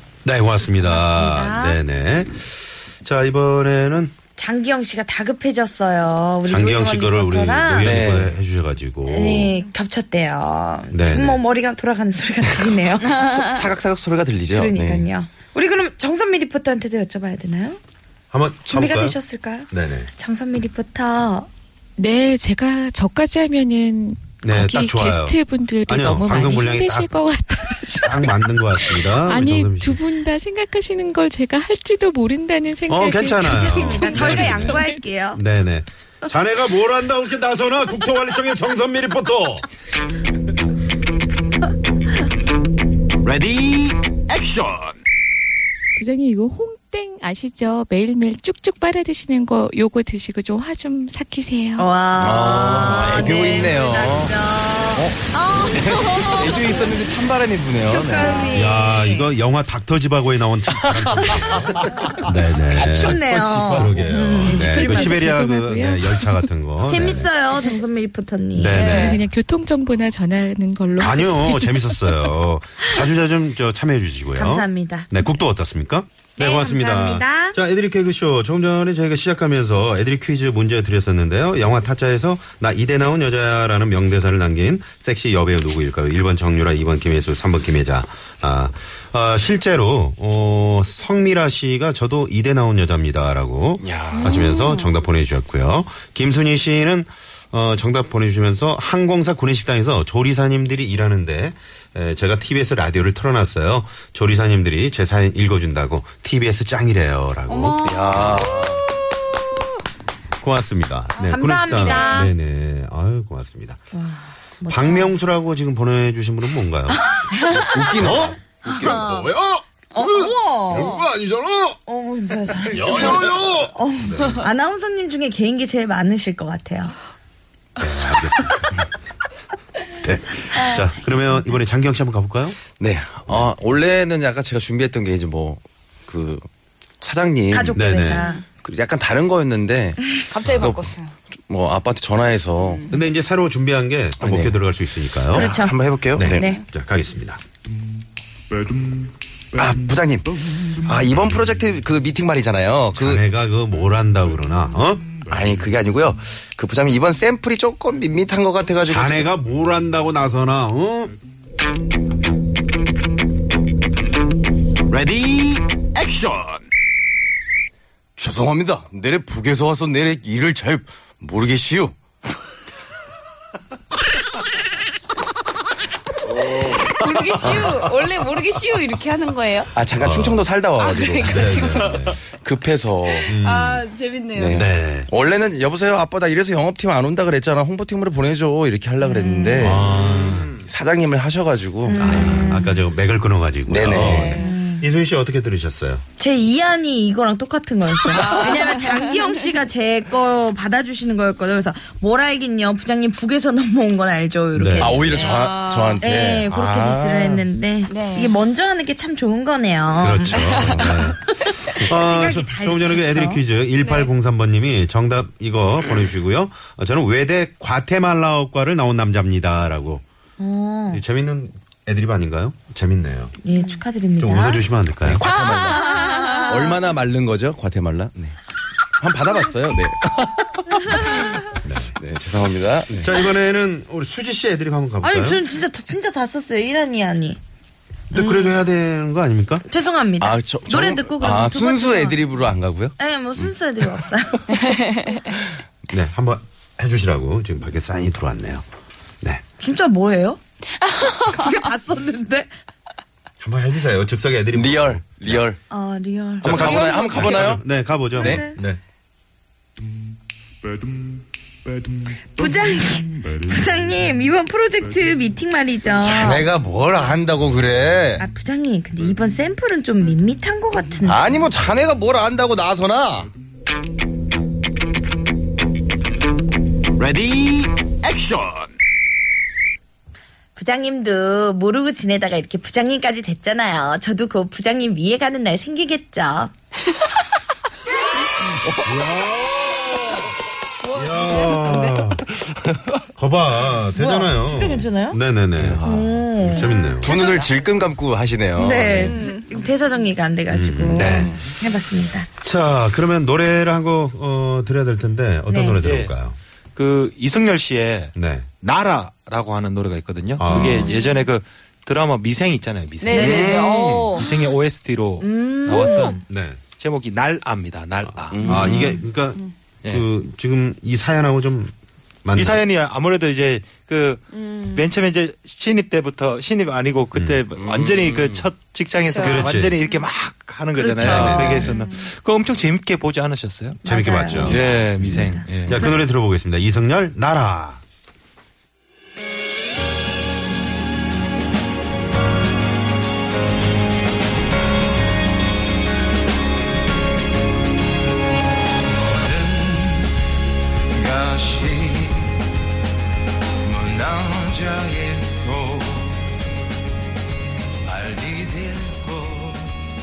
네, 고맙습니다. 네네. 자, 이번에는 장기영 씨가 다급해졌어요. 우리 장기영 씨 노영원 거를 우리 리포터랑. 노현이 네. 거 해주셔가지고. 네, 겹쳤대요. 네, 지금 뭐 네. 머리가 돌아가는 소리가 들리네요. 사각사각 소리가 들리죠? 아. 그러니까요. 네. 우리 그럼 정선미 리포터한테도 여쭤봐야 되나요? 한번 준비가 쳐볼까요? 되셨을까요? 네네. 아, 정선미 리포터. 네, 제가 저까지 하면은 네, 거기 딱 좋아요. 게스트분들이 아니요, 너무 방송 많이 분량이 힘드실 딱- 것 같아요. 딱 맞는 것 같습니다. 우리 아니 정선미 씨. 두 분 다 생각하시는 걸 제가 할지도 모른다는 생각이 어, 괜찮아요. 자, 저희가 양보할게요. 네네. 자네가 뭘 한다고 이렇게 나서나 국토관리청의 정선미 리포터. 레디 액션. 부장님 이거 홍땡 아시죠? 매일매일 쭉쭉 빨아 드시는 거 요거 드시고 좀 화 좀 삭히세요. 어, 아, 애교 네, 있네요. 어, 부장이죠. 애교 있었는데 찬바람이 부네요. 네. 효과음이. 야, 이거 영화 닥터 지바고에 나온 참. 네네. 춥네요. 그러게요. 네, 이거 맞아, 시베리아 그 죄송하고요. 네, 열차 같은 거. 재밌어요, 정선미 리포터님. 네네. 저는 네네. 그냥 교통 정보나 전하는 걸로 예. 아니요, 재밌었어요. 자주자주 좀 저 참여해 주시고요. 감사합니다. 네, 국도 어떻습니까? 네, 네, 고맙습니다. 감사합니다. 자, 애드립 개그쇼. 조금 전에 저희가 시작하면서 애드립 퀴즈 문제 드렸었는데요. 영화 타짜에서 나 이대 나온 여자라는 명대사를 남긴 섹시 여배우 누구일까요? 1번 정유라, 2번 김혜수, 3번 김혜자. 아, 아, 실제로, 어, 성미라 씨가 저도 이대 나온 여자입니다라고 하시면서 정답 보내주셨고요. 김순희 씨는 어, 정답 보내주시면서 항공사 구내식당에서 조리사님들이 일하는데 에, 제가 TBS 라디오를 틀어놨어요. 조리사님들이 제 사연 읽어준다고 TBS 짱이래요라고. 야, 고맙습니다. 네, 아, 감사합니다. 구내식당. 네네. 아유 고맙습니다. 박명수라고 지금 보내주신 분은 뭔가요? 어? 웃기네. 웃기는 뭐예요? 그거 어? 아니잖아. 아. 어, 잘- 잘- 여여여. 아나운서님 중에 개인기 제일 많으실 것 같아요. 네. 자 그러면 이번에 장경 씨 한번 가볼까요? 네. 어, 원래는 아까 제가 준비했던 게 이제 뭐, 그, 사장님. 가족 네네. 회사. 그리고 약간 다른 거였는데 갑자기 너- 바꿨어요. 뭐 아빠한테 전화해서 근데 이제 새로 준비한 게 또 아, 네. 목회 들어갈 수 있으니까요. 그렇죠. 한번 해볼게요. 네. 네. 자, 가겠습니다. 아 부장님, 아 이번 프로젝트 그 미팅 말이잖아요. 그 자네가 그 뭘 한다 그러나, 어? 아니 그게 아니고요. 그 부장님 이번 샘플이 조금 밋밋한 것 같아가지고 자네가 뭘 한다고 나서나, 어? 레디 액션 죄송합니다 내래 북에서 와서 내래 일을 잘 모르겠시오 모르게 쉬우. 원래 모르게 쉬우 이렇게 하는 거예요. 아 잠깐 충청도 살다 아, 와가지고 그러니까. 급해서 음. 아 재밌네요. 네. 네. 원래는 여보세요 아빠 나 이래서 영업팀 안 온다 그랬잖아 홍보팀으로 보내줘 이렇게 하려고 그랬는데 음. 아. 사장님을 하셔가지고 네. 아, 아까 저 맥을 끊어가지고. 네네. 이소희 씨 어떻게 들으셨어요? 제 이안이 이거랑 똑같은 거였어요. 왜냐면 장기영 씨가 제 거 받아주시는 거였거든요. 그래서 뭘 알긴요. 부장님 북에서 넘어온 건 알죠. 이렇게. 네. 아 오히려 저, 저한테 예, 그렇게 아. 디스를 했는데 네. 이게 먼저 하는 게 참 좋은 거네요. 그렇죠. 네. 아, 생각이 네. 저, 다르게 조금 전에 그 애들이 해서. 퀴즈 1803번님이 정답 이거 보내주시고요. 어, 저는 외대 과테말라어과를 나온 남자입니다라고. 어. 이 재밌는 애드립 아닌가요? 재밌네요. 예, 축하드립니다. 네, 좀 웃어주시면 안 될까요? 아. 과테말라 얼마나 마른 거죠 과테말라 네. 한 받아봤어요 네. 네, 죄송합니다 네. 자 이번에는 우리 수지 씨 애드립 한번 가볼까요? 아니, 전 진짜 다- 진짜 다 썼어요. 이안 이안이. 근데 그래도 해야 되는 거 아닙니까? 죄송합니다. 아, 저, 저- 노래 듣고 그러면 아, 두 번째 순수 상황. 애드립으로 안 가고요? 예, 뭐 순수 애들이 없어요. 네 한번 해주시라고 지금 밖에 사인이 들어왔네요. 네 진짜 뭐예요? 그게 다 썼는데. 한번 해주세요. 뭐 즉석 애드립 리얼, 리얼. 아, 리얼. 자, 한번 가보나요? 한번 가보나요? 네 가보죠. 네. 네. 부장님, 부장님, 이번 프로젝트 미팅 말이죠. 자네가 뭘 안다고 그래? 아, 부장님, 근데 이번 샘플은 좀 밋밋한 것 같은데. 아니, 뭐 자네가 뭘 안다고 나서나? 레디, 액션! 부장님도 모르고 지내다가 이렇게 부장님까지 됐잖아요. 저도 곧 부장님 위에 가는 날 생기겠죠. 아, 이야. 거봐 되잖아요. 진짜 괜찮아요? 네네네. 아, 재밌네요. 두 눈을 질끈 감고 하시네요. 네, 대사 정리가 안 돼가지고 음, 네. 해봤습니다. 자 그러면 노래를 한곡 어, 드려야 될 텐데 어떤 네. 노래 들어볼까요? 그 이승열 씨의 네. 나라라고 하는 노래가 있거든요. 아. 그게 예전에 그 드라마 미생 있잖아요. 미생. 네네네. 어. 미생의 OST로 나왔던 네. 제목이 날아입니다. 날아. 아 이게 그러니까 그 지금 이 사연하고 좀 맞나? 이 사연이 아무래도 이제 그 맨 처음에 이제 신입 때부터 신입 아니고 그때 완전히 그 첫 직장에서 음. 그렇죠. 완전히 이렇게 막 하는 거잖아요. 그렇죠. 그게 있었나. 그거 엄청 재밌게 보지 않으셨어요? 재밌게 맞아요. 봤죠. 예, 미생. 예. 자, 그 노래 들어보겠습니다. 이승열, 나라. 것이 무너져